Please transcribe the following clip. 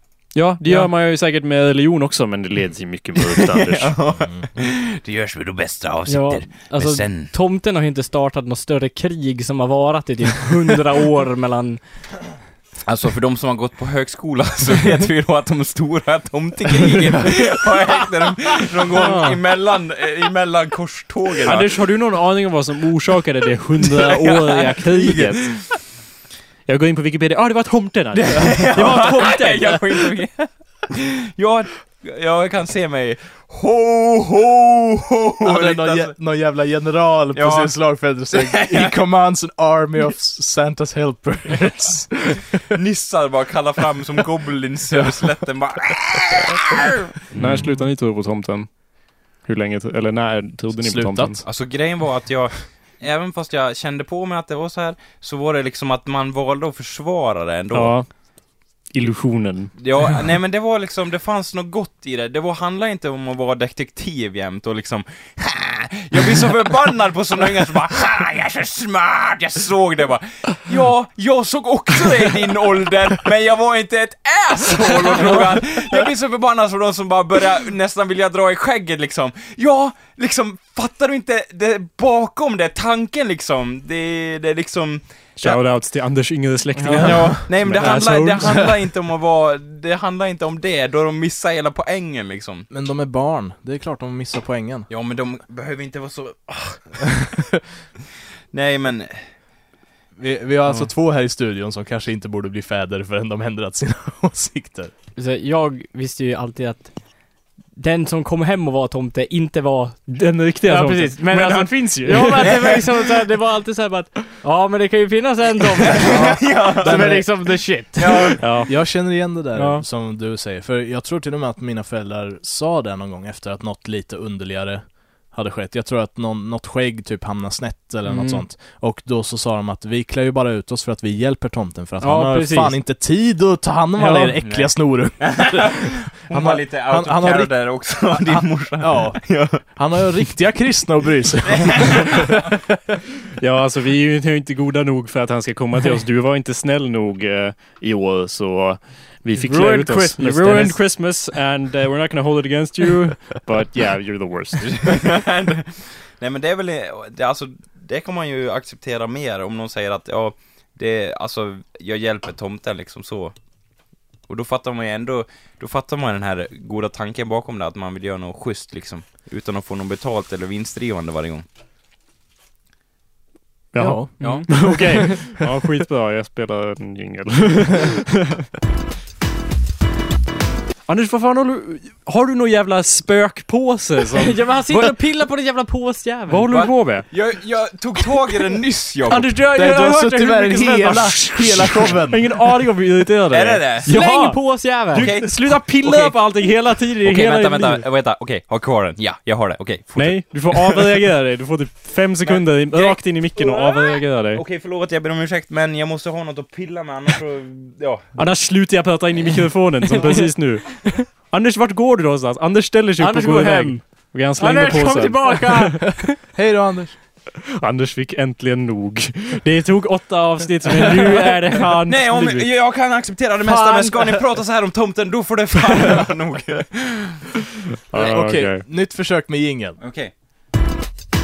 ja, Mm. det gör Ja. man ju säkert med religion också, men det leder till mycket mörkt, Anders. Det görs med de bästa Ja, alltså, sen... tomten har ju inte startat något större krig som har varat i typ hundra år mellan Alltså för de som har gått på högskola så vet vi då att de stora tomtekrigen har ägt dem någon gång emellan, eh, emellan korstågen. va? Anders, har du någon aning om vad som orsakade det hundraåriga kriget? Jag går in på Wikipedia. Ja, ah, det var tomterna! Det var tomten! Jag får inte med. Jag, jag kan se mig ho, ho, ho! Hade lite någon, alltså. jä- någon jävla general på Ja. sin slagfält och stod, He commands an army of Santas helpers. alltså, Nissar bara kallar fram som goblins över slätten bara. "Ah." När slutade ni tro på tomten? Hur länge, t- eller när trodde ni på Slutat. tomten? Alltså grejen var att jag, även fast jag kände på mig att det var så här, så var det liksom att man valde att försvara det ändå. Ja. Illusionen. Ja, nej men det var liksom, det fanns något gott i det. Det var, handlade inte om att vara detektiv jämt och liksom "Ha!" jag blir så förbannad på sådana ungar som bara "Ha, jag är så smart, jag såg det bara. Ja, jag såg också det i din ålder, men jag var inte ett asshole och frågan. Jag blir så förbannad på de som bara börjar nästan vilja dra i skägget liksom. Ja, liksom, fattar du inte det bakom det, tanken liksom? Det, det är liksom... Shoutouts till Anders yngre släktingar. Ja, nej men det Med handlar, det assholes. handlar inte om att vara, det handlar inte om det, då de missar hela poängen liksom. Men de är barn, det är klart de missar poängen. Ja men de behöver inte vara så... nej men, Vi, vi har alltså två här i studion som kanske inte borde bli fäder förrän de ändrat sina åsikter. Så jag visste ju alltid att den som kom hem och var tomte inte var... Den riktiga Ja, tomten. precis. Men Men, alltså- han finns ju. Ja, men att det, var liksom så här, det var alltid såhär bara att, ja men det kan ju finnas en tomte som är liksom the shit. Ja. Jag känner igen det där Ja. som du säger, för jag tror till och med att mina föräldrar sa det någon gång efter att något lite underligare hade skett. Jag tror att någon, något skägg typ hamnade snett eller Mm. något sånt. Och då så sa de att vi klär ju bara ut oss för att vi hjälper tomten för att Ja, han har precis. fan inte tid att ta hand om alla Ja. er äckliga snorungar. hon Han var har- lite han- out han of har care rikt- där också, han- din morsa. Ja, han har ju riktiga kristna att bry sig om. Ja, alltså vi är ju inte- inte goda nog för att han ska komma till oss. Du var inte snäll nog eh, i år, så vi fick klä Ruined ut oss. Christmas, you ruined Dennis. Christmas and uh, we're not gonna hold it against you. But yeah, you're the worst. nej men det är väl, det, alltså, det kan man ju acceptera mer om någon säger att ja, det, alltså, jag hjälper tomten liksom så. Och då fattar man ju ändå, då fattar man den här goda tanken bakom det, att man vill göra något schysst liksom. Utan att få något betalt eller vinstdrivande varje gång. Jaha. Ja. Mm. Okej. Ja, skitbra. Jag spelar en jingel. Anders, vad fan håller du... Har du någon jävla spökpåse som... Ja men han sitter och pillar på den jävla påsjäveln. Vad håller du Va? på med? Jag, jag tog tag i den nyss Jakob. Anders, du har, Du jag har har hört det suttit hur med den mycket som helst. hela, hela showen. Jag har ingen aning om hur irriterad Är det det? Släng Jaha! påsjäveln! Du, Okej. Sluta pilla Okej. på allting hela tiden i Okej, hela vänta, ditt vänta, liv. vänta, Okej, ha kvar den. Ja, jag har den. Okej, fortsätt. Nej, du får avreagera dig. Du får typ fem sekunder i- rakt in i micken och avreagera dig. Okej, förlåt att jag ber om ursäkt, men jag måste ha något att pilla med annars så, ja. Annars slutar jag prata in i mikrofonen som precis nu. Anders, vart går du någonstans? Anders ställer sig upp Anders och går går iväg. hem. Okej, han slänger Anders kom påsen. tillbaka! Hej då Anders. Anders fick äntligen nog. Det tog åtta avsnitt, men nu är det fan Nej, om, slut. jag kan acceptera det mesta, Fan. men ska ni prata så här om tomten, då får det fan vara nog. Okej. Ja, Okej, Ah, okej. nytt försök med jingeln.